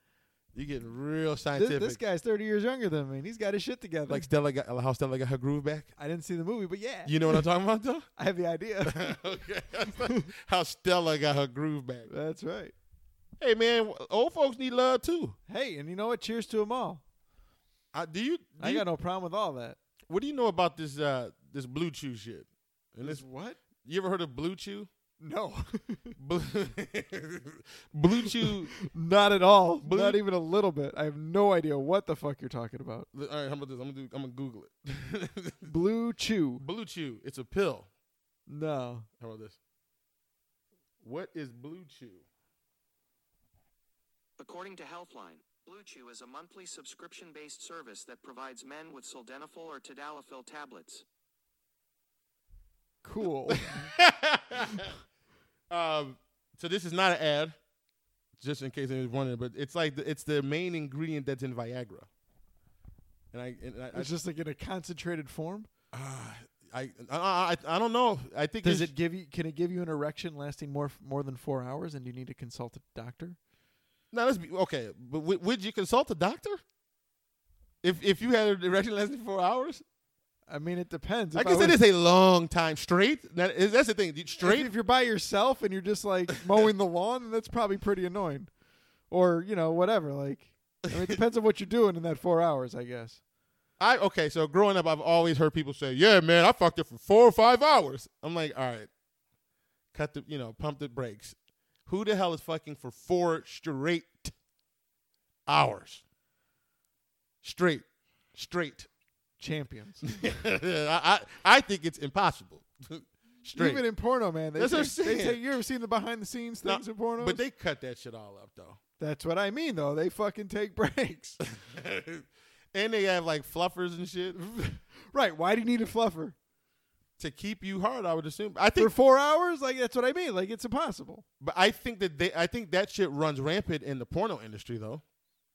you get real this, scientific. this guy's 30 years younger than me, and he's got his shit together. like Stella got how Stella got her groove back. I didn't see the movie, but yeah, You know what I'm talking about though. I have the idea. okay. How Stella got her groove back. That's right. Hey man, old folks need love too. Hey, and you know what? Cheers to them all. I, do you? do I you- got no problem with all that. what do you know about this uh this blue chew shit? And this, what? you ever heard of blue chew? No, Blue, blue chew. not at all. Blue- Not even a little bit. I have no idea what the fuck you're talking about. All right, how about this? I'm gonna do, I'm gonna Google it. Blue Chew. blue chew. It's a pill. No. How about this? What is blue chew? According to Healthline, Blue Chew is a monthly subscription based service that provides men with sildenafil or tadalafil tablets. cool. Um, so this is not an ad, just in case anyone's wondering. But it's like the, it's the main ingredient that's in Viagra. And I, and I, I, it's just like in a concentrated form. I, I, I, I don't know. I think Does it's- it give you? Can it give you an erection lasting more f- more than four hours, and you need to consult a doctor? No, let's be okay. But w- would you consult a doctor? If if you had an erection lasting four hours, I mean, it depends. I If guess was- it is a long time straight. That is, that's the thing. You- if- Straight. If you're by yourself and you're just like mowing the lawn, then that's probably pretty annoying, or you know, whatever. Like, I mean, it depends on what you're doing in that four hours, I guess. I okay. So growing up, I've always heard people say, "Yeah, man, I fucked it for four or five hours." I'm like, all right, cut the you know, pump the brakes. Who the hell is fucking for four straight hours? Straight, straight. Champions. I, I I think it's impossible. straight. Even in porno, man. They That's what I'm take- they saying. take- you ever seen the behind the scenes No, things in porno? But they cut that shit all up though. That's what I mean, though. They fucking take breaks. and they have like fluffers and shit right. Why do you need a fluffer? to keep you hard. I would assume. I For think, four hours? Like, that's what I mean. Like, it's impossible. but I think that they, I think that shit runs rampant in the porno industry though.